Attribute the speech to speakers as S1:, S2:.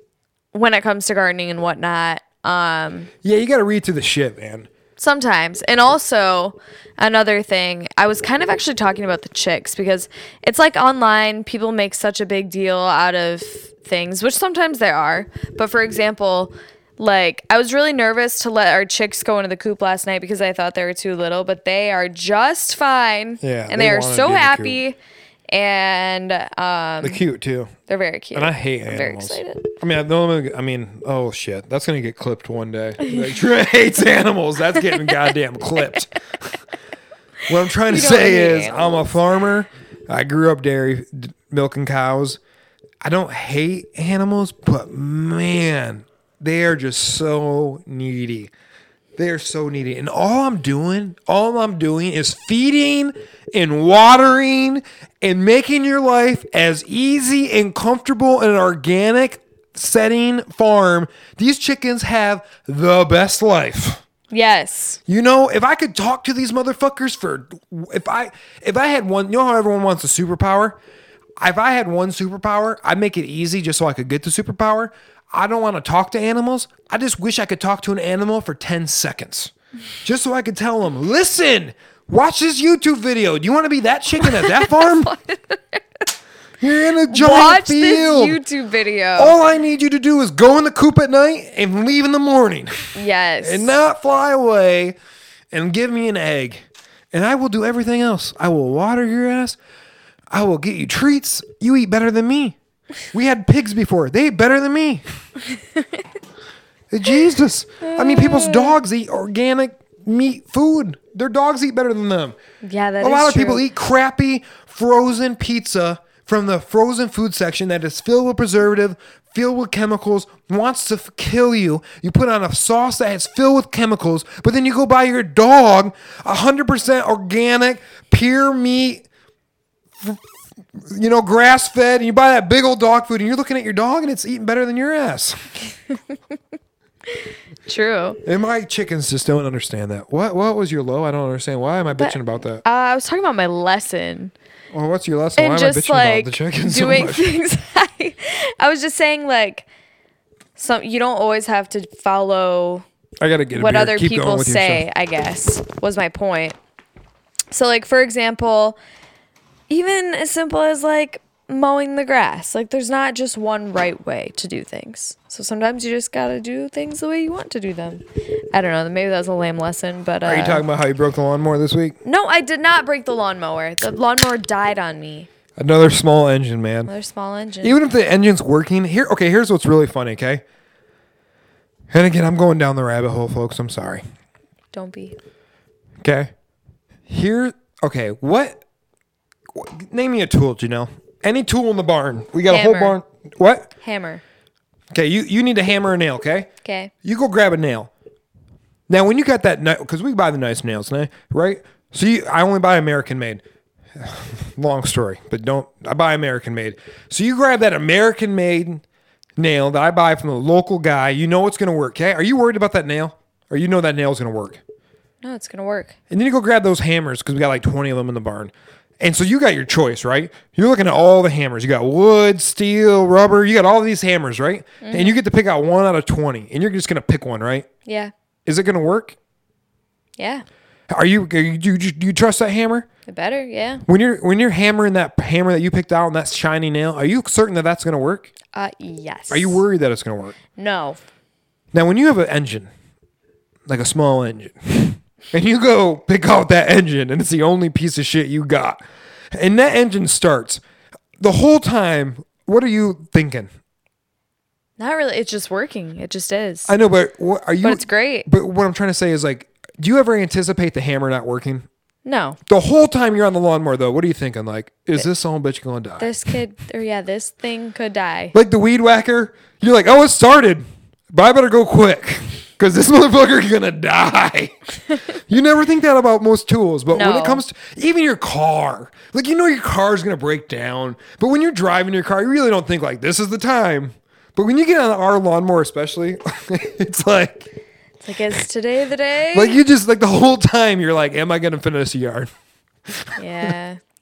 S1: when it comes to gardening and whatnot. Um,
S2: Yeah, you got to read through the shit, man.
S1: Sometimes. And also, another thing, I was kind of actually talking about the chicks because it's like online, people make such a big deal out of things, which sometimes there are. But for example, like I was really nervous to let our chicks go into the coop last night because I thought they were too little, but they are just fine.
S2: Yeah,
S1: And
S2: they
S1: they, are
S2: wanna
S1: so
S2: be in the coop.
S1: happy. And um,
S2: The cute too.
S1: they're very cute.
S2: And I hate
S1: I'm
S2: animals.
S1: very excited.
S2: I mean, I, don't, I mean, oh shit, that's gonna get clipped one day. Like, Trey hates animals. That's getting goddamn clipped. what I'm trying to
S1: You don't
S2: say
S1: hate
S2: is, I'm a farmer. I grew up dairy d- milking cows. I don't hate animals, but man, they are just so needy. They are so needy. And all I'm doing, all I'm doing is feeding and watering and making your life as easy and comfortable in an organic setting farm. These chickens have the best life.
S1: Yes.
S2: You know, if I could talk to these motherfuckers for if I if I had one, you know how everyone wants a superpower? If I had one superpower, I'd make it easy just so I could get the superpower. I don't want to talk to animals. I just wish I could talk to an animal for 10 seconds. Just so I could tell them, "Listen, watch this YouTube video. Do you want to be that chicken at that farm?" You're in a giant
S1: Watch
S2: field.
S1: this YouTube video.
S2: All I need you to do is go in the coop at night and leave in the morning
S1: yes.
S2: and not fly away and give me an egg. And I will do everything else. I will water your ass. I will get you treats. You eat better than me. We had pigs before. They ate better than me. Jesus. I mean,
S1: Uh.
S2: people's dogs eat organic meat food. Their dogs eat better than them.
S1: Yeah, that
S2: A lot
S1: is
S2: of people
S1: true.
S2: eat crappy frozen pizza from the frozen food section that is filled with preservative, filled with chemicals, wants to f- kill you. You put on a sauce that is filled with chemicals, but then you go buy your dog 100% organic, pure meat, f- you know, grass fed, and you buy that big old dog food, and you're looking at your dog and it's eating better than your ass.
S1: True.
S2: And my chickens just don't understand that. What what was your low? I don't understand. Why am I bitching about that?
S1: Uh, I was talking about my lesson
S2: Or what's your lesson?
S1: and
S2: Why am I
S1: just
S2: bitching
S1: like
S2: about the chickens so
S1: doing
S2: much?
S1: things. I, I was just saying like some you don't always have to follow
S2: I gotta get a
S1: what
S2: beer.
S1: other
S2: Keep going
S1: people
S2: with your
S1: say,
S2: stuff.
S1: I guess, was my point. So, like, for example, even as simple as like mowing the grass, like, there's not just one right way to do things. So sometimes you just gotta do things the way you want to do them. I don't know. Maybe that was a lame lesson, but uh,
S2: Are you talking about how you broke the lawnmower this week?
S1: no, I did not break the lawnmower. The lawnmower died on me.
S2: Another small engine, man.
S1: Another small engine.
S2: Even if the engine's working, here okay, here's what's really funny, okay? And again, I'm going down the rabbit hole, folks. I'm sorry.
S1: don't be.
S2: Okay. Here okay, what, what name me a tool, Janelle. Any tool in the barn. We got a whole
S1: Hammer.
S2: barn. What?
S1: Hammer.
S2: Okay, you, you need to hammer a nail, okay?
S1: Okay.
S2: You go grab a nail. Now, when you got that nail, because we buy the nice nails, nah, right? So you, I only buy American made. Long story, but don't. I buy American made. So you grab that American made nail that I buy from the local guy. You know it's going to work, okay? Are you worried about that nail? Or you know that nail's going to work?
S1: No, it's gonna work.
S2: And then you go grab those hammers because we got like 20 of them in the barn. And so you got your choice, right? You're looking at all the hammers. You got wood, steel, rubber. You got all these hammers, right? And you get to pick out one out of 20. And you're just going to pick one, right?
S1: Yeah.
S2: Is it going to work?
S1: Yeah.
S2: Are you do you, do you, do you trust that hammer?
S1: The better. Yeah.
S2: When you're when you're hammering that hammer that you picked out and that shiny nail, are you certain that that's going to work?
S1: Uh. Yes.
S2: Are you worried that it's going to work?
S1: No.
S2: Now, when you have an engine, like a small engine, and you go pick out that engine and it's the only piece of shit you got, and that engine starts, the whole time, what are you thinking?
S1: Not really. It's just working. It just is.
S2: I know, but what are you?
S1: but it's great.
S2: But what I'm trying to say is like, do you ever anticipate the hammer not working?
S1: No,
S2: The whole time you're on the lawnmower, though, what are you thinking? Like, is this son of a bitch going to die?
S1: this kid or yeah, this thing could die.
S2: like the weed whacker, you're like, oh, it started, but I better go quick because this motherfucker gonna die. you never think that about most tools, but when
S1: No.
S2: it comes to even your car, like you know your car's gonna break down, but when you're driving your car, you really don't think like this is the time. But when you get on our lawnmower, especially, it's like
S1: It's like is today the day?
S2: like you just like the whole time you're like, am I gonna finish the yard?
S1: yeah.